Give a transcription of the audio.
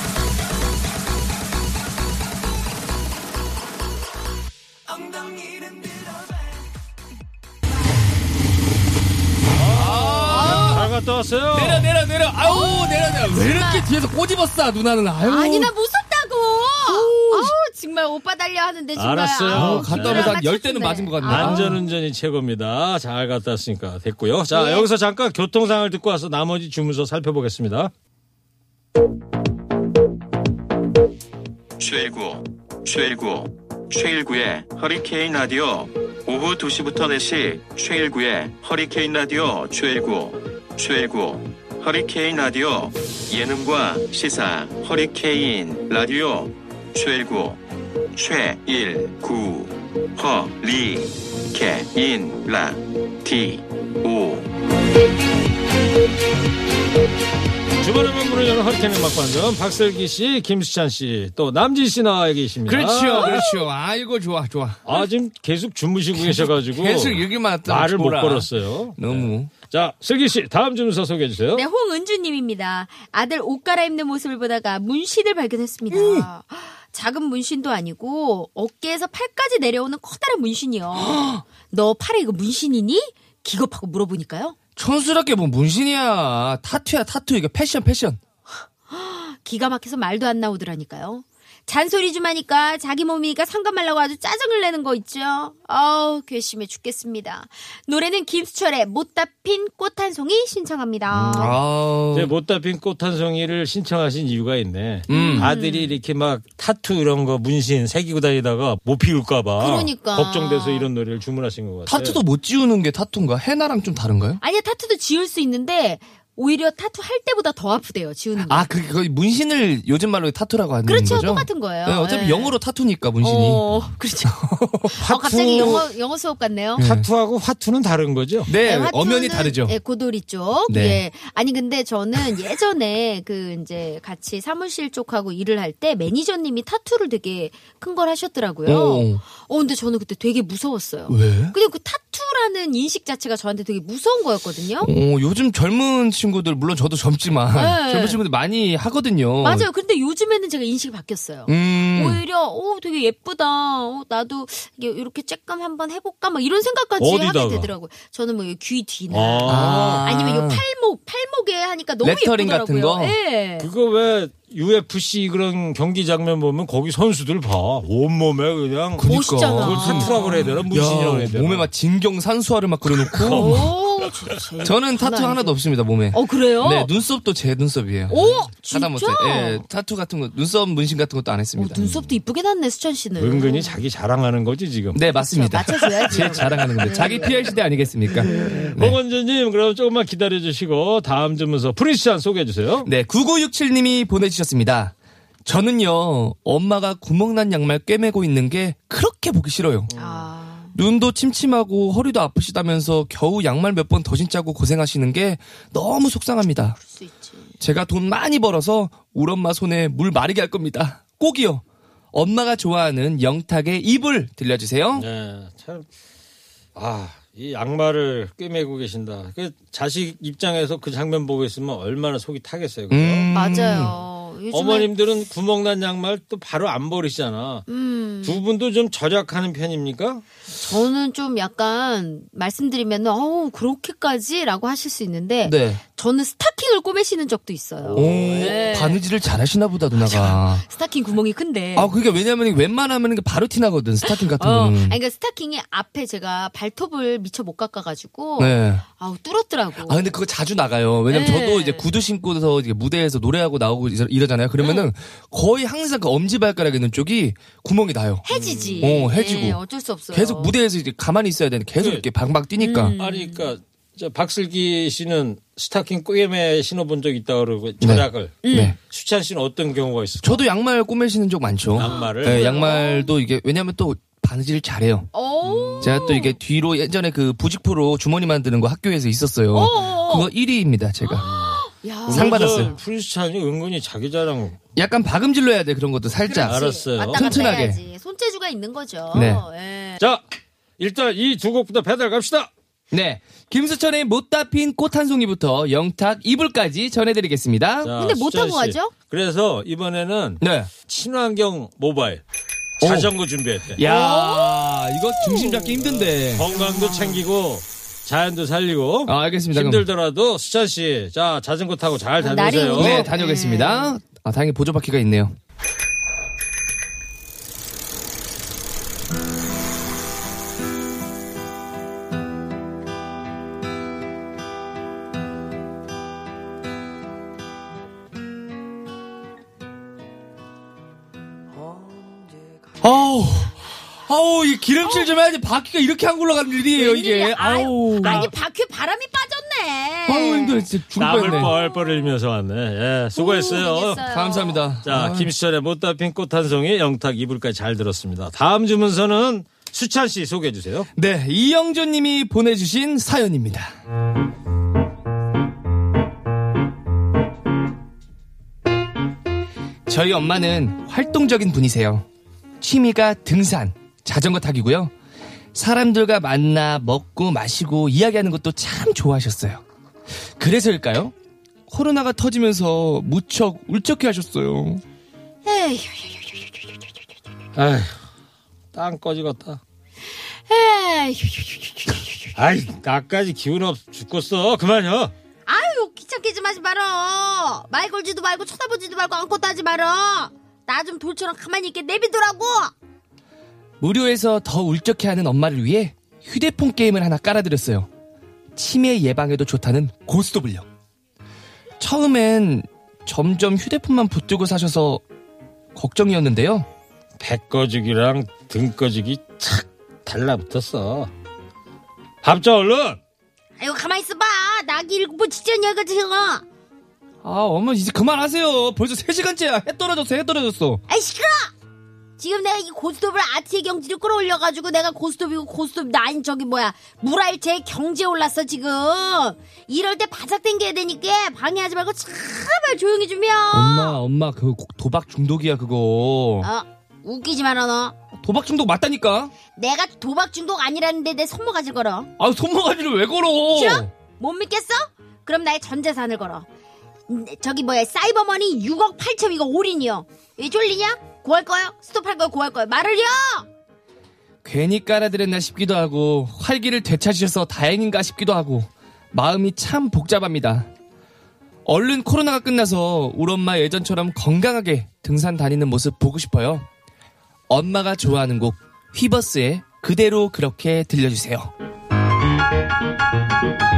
잘 갔다 왔어요. 내려, 내려, 내려. 아우, 내려, 내려. 왜 이렇게 뒤에서 꼬집어 싸, 누나는. 아유. 아니 나 무섭다고. 아우 정말 오빠 달려 하는데 정말. 알았어요. 아우, 갔다 드라마 오면서 한열 대는 찍혔네. 맞은 것 같네. 아, 안전운전이 최고입니다. 잘 갔다 왔으니까 됐고요. 자 네. 예. 여기서 잠깐 교통상황을 듣고 와서 나머지 주문서 살펴보겠습니다. 최일구, 최일구, 최일구의 허리케인 라디오. 오후 2시부터 4시, 최일구의 허리케인 라디오, 최일구, 최일구, 허리케인 라디오. 예능과 시사, 허리케인 라디오, 최일구, 최일구, 허리케인 라디오. 주말에만 부르는 허리케인 음악 반전 박슬기 씨, 김수찬 씨, 또 남진 씨 나와 계십니다. 그렇죠, 그렇죠. 아이고, 좋아, 좋아. 아 지금 계속 주무시고 계셔가지고 계속 여기만 왔다. 말을 못 줘라. 걸었어요. 너무. 자 슬기 씨 다음 주문서 소개해 주세요. 네, 홍은주님입니다. 아들 옷 갈아입는 모습을 보다가 문신을 발견했습니다. 음. 작은 문신도 아니고 어깨에서 팔까지 내려오는 커다란 문신이요. 너 팔에 이거 문신이니? 기겁하고 물어보니까요. 촌스럽게 뭐 문신이야. 타투야, 타투. 이게 패션, 패션. 기가 막혀서 말도 안 나오더라니까요. 잔소리 좀 하니까 자기 몸이니까 상관 말라고 아주 짜증을 내는 거 있죠. 아우 괘씸해 죽겠습니다. 노래는 김수철의 못다 핀 꽃 한 송이 신청합니다. 음, 아우. 이제 못다 핀 꽃 한 송이를 신청하신 이유가 있네. 음. 아들이 음. 이렇게 막 타투 이런 거 문신 새기고 다니다가 못 피울까봐 그러니까. 걱정돼서 이런 노래를 주문하신 것 같아요. 타투도 못 지우는 게 타투인가? 헤나랑 좀 다른가요? 아니야 타투도 지울 수 있는데 오히려 타투 할 때보다 더 아프대요 지우는 게. 아, 그게 거의 문신을 요즘 말로 타투라고 하는 그렇죠, 거죠? 똑같은 거예요. 네, 어차피 네. 영어로 타투니까 문신이. 어, 그렇죠. 어, 갑자기 영어 영어 수업 같네요. 음. 타투하고 화투는 다른 거죠? 네, 네, 화투는, 엄연히 다르죠. 예, 고도리 쪽. 네. 예. 아니 근데 저는 예전에 그 이제 같이 사무실 쪽하고 일을 할 때 매니저님이 타투를 되게 큰 걸 하셨더라고요. 오. 어 근데 저는 그때 되게 무서웠어요. 왜? 그냥 그 타투라는 인식 자체가 저한테 되게 무서운 거였거든요. 어, 요즘 젊은 친구들 물론 저도 젊지만 네. 젊은 친구들 많이 하거든요. 맞아요. 뭐, 근데 요즘에는 제가 인식이 바뀌었어요. 음. 오히려 오 되게 예쁘다. 어, 나도 이게 이렇게 쬐끔 한번 해볼까 막 이런 생각까지 어디다가? 하게 되더라고요. 저는 뭐 귀 뒤나 아. 아. 니면요 팔목 팔목에 하니까 너무 레터링 같은 예쁘더라고요. 거? 예. 그거 왜 UFC 그런 경기 장면 보면 거기 선수들 봐. 온몸에 그냥 그러니까. 멋있잖아. 그걸 타투라고 그래야 되나? 문신이라고 야, 해야 되나? 몸에 막 진경 산수화를 막 그려놓고 오, 진짜. 저는 타투 어? 장난 하나도 없습니다 몸에. 어 그래요? 네 눈썹도 제 눈썹이에요. 오 진짜. 하다 못해 예, 타투 같은 거 눈썹 문신 같은 것도 오, 안 했습니다. 눈썹도 이쁘게 났네 수천 씨는. 음. 은근히 자기 자랑하는 거지 지금. 네 맞습니다. 맞춰줘야지. 네. 제 자랑하는 건데 자기 PR 시대 아니겠습니까? 네. 홍원주님 그럼 조금만 기다려주시고 다음 주문서 프리스찬 소개해주세요. 네, 9967님이 보내주셨습니다. 저는요, 엄마가 구멍난 양말 꿰매고 있는 게 그렇게 보기 싫어요. 아, 눈도 침침하고 허리도 아프시다면서 겨우 양말 몇 번 더 신자고 고생하시는 게 너무 속상합니다. 그럴 수 있지. 제가 돈 많이 벌어서 우리 엄마 손에 물 마르게 할 겁니다. 꼭이요. 엄마가 좋아하는 영탁의 입을 들려주세요. 네, 참. 아, 이 양말을 꿰매고 계신다. 그 자식 입장에서 그 장면 보고 있으면 얼마나 속이 타겠어요. 그죠? 음. 맞아요. 요즘에 어머님들은 구멍난 양말 또 바로 안 버리시잖아. 음. 두 분도 좀 절약하는 편입니까? 저는 좀 약간 말씀드리면 어우 그렇게까지라고 하실 수 있는데 네. 저는 스타킹을 꼬매시는 적도 있어요. 오, 네. 아, 바느질을 잘하시나 보다 누나가. 스타킹 구멍이 큰데. 아, 그게 왜냐면 웬만하면 바로 티나거든 스타킹 같은 어, 아니, 거는. 그러니까 스타킹이 앞에 제가 발톱을 미처 못 깎아가지고 네. 아우 뚫었더라고. 아 근데 그거 자주 나가요. 왜냐면 네. 저도 이제 구두 신고서 이제 무대에서 노래하고 나오고 이러- 이러잖아요. 그러면은 거의 항상 그 엄지 발가락 있는 쪽이 구멍이 나요. 해지지. 음. 어, 해지고. 네, 어쩔 수 없어요. 계속 무대에서 이제 가만히 있어야 되는데 계속 네. 이렇게 방방 뛰니까. 음. 아니, 그러니까 저 박슬기 씨는 스타킹 꾸에매 신어본 적 있다 그러고 절약을. 네. 음. 수찬 씨는 어떤 경우가 있어요? 저도 양말 꾸매시는 적 많죠. 양말을? 네, 양말도 이게 왜냐면 또 바느질 을 잘해요. 어. 제가 또 이게 뒤로 예전에 그 부직포로 주머니 만드는 거 학교에서 있었어요. 그거 1위입니다, 아. 제가. 야. 상 받았어요. 프리스찬이 은근히 자기 자랑. 약간 박음질로 해야 돼, 그런 것도 살짝. 알았어요. 왔다 갔다 튼튼하게. 해야지. 손재주가 있는 거죠. 네. 예. 자, 일단 이 두 곡부터 배달 갑시다. 네. 김수천의 못다 핀 꽃 한 송이부터 영탁 이불까지 전해드리겠습니다. 자, 근데 못 아, 수찬 하고 씨. 가죠? 그래서 이번에는 네. 친환경 모바일 자전거 준비했대. 야 이거 중심 잡기 힘든데. 건강도 챙기고 자연도 살리고 아, 알겠습니다. 그럼. 힘들더라도 수찬 씨, 자 자전거 타고 잘 아, 다니세요. 날이 네, 다녀오겠습니다. 아, 다행히 보조바퀴가 있네요. 아우, 아우, 이 기름칠 좀 해야지 바퀴가 이렇게 안 굴러가는 일이에요, 이게. 웬일이야? 아유, 아우. 아니 바퀴에 바람이 빠졌네. 아우, 힘들어. 진짜 죽을 땀을 뻔했네. 뻘뻘 흘리면서 왔네. 예, 오, 수고했어요. 알겠어요. 감사합니다. 자, 김수철의 못다 핀 꽃 한 송이 영탁 이불까지 잘 들었습니다. 다음 주문서는 수찬 씨 소개해 주세요. 네, 이영조 님이 보내주신 사연입니다. 저희 엄마는 활동적인 분이세요. 취미가 등산, 자전거 타기고요. 사람들과 만나 먹고 마시고 이야기하는 것도 참 좋아하셨어요. 그래서일까요? 코로나가 터지면서 무척 울적해 하셨어요. 에휴, 아휴, 땅 꺼지겠다. 에휴. 아이, 나까지 기운 없 죽겠어. 그만요. 아유 귀찮게 좀 하지 말어. 말 걸지도 말고 쳐다보지도 말고 아무것도 하지 말어. 나 좀 돌처럼 가만히 있게 내비두라고. 무료에서 더 울적해 하는 엄마를 위해 휴대폰 게임을 하나 깔아드렸어요. 치매 예방에도 좋다는 고스톱을요. 처음엔 점점 휴대폰만 붙들고 사셔서 걱정이었는데요. 배 꺼지기랑 등 꺼지기 착 달라붙었어. 밥자 얼른. 아유 가만히 있어봐. 나기 일곱 직전 여기까지 형아. 아, 어머, 이제 그만하세요. 벌써 3시간째야. 해 떨어졌어, 해 떨어졌어. 아이 시끄러. 지금 내가 이 고스톱을 아트의 경지로 끌어올려가지고 내가 고스톱이고 고스톱 나인 저기 뭐야 물알제 경지에 올랐어 지금. 이럴 때 바짝 당겨야 되니까 방해하지 말고 제발 조용히 좀 해. 엄마, 엄마, 그 도박 중독이야, 그거. 어 웃기지 마라 너. 도박 중독 맞다니까? 내가 도박 중독 아니라는데 내 손모가지 걸어. 아, 손모가지를 왜 걸어? 싫어? 못 믿겠어? 그럼 나의 전 재산을 걸어. 음, 저기 뭐야 사이버머니 6억 8천 이거 올인이요. 이 쫄리냐? 구할 거요? 스톱할 거요? 구할 거요? 말을 요! 괜히 깔아드렸나 싶기도 하고 활기를 되찾으셔서 다행인가 싶기도 하고 마음이 참 복잡합니다. 얼른 코로나가 끝나서 우리 엄마 예전처럼 건강하게 등산 다니는 모습 보고 싶어요. 엄마가 좋아하는 곡 휘버스의 그대로 그렇게 들려주세요.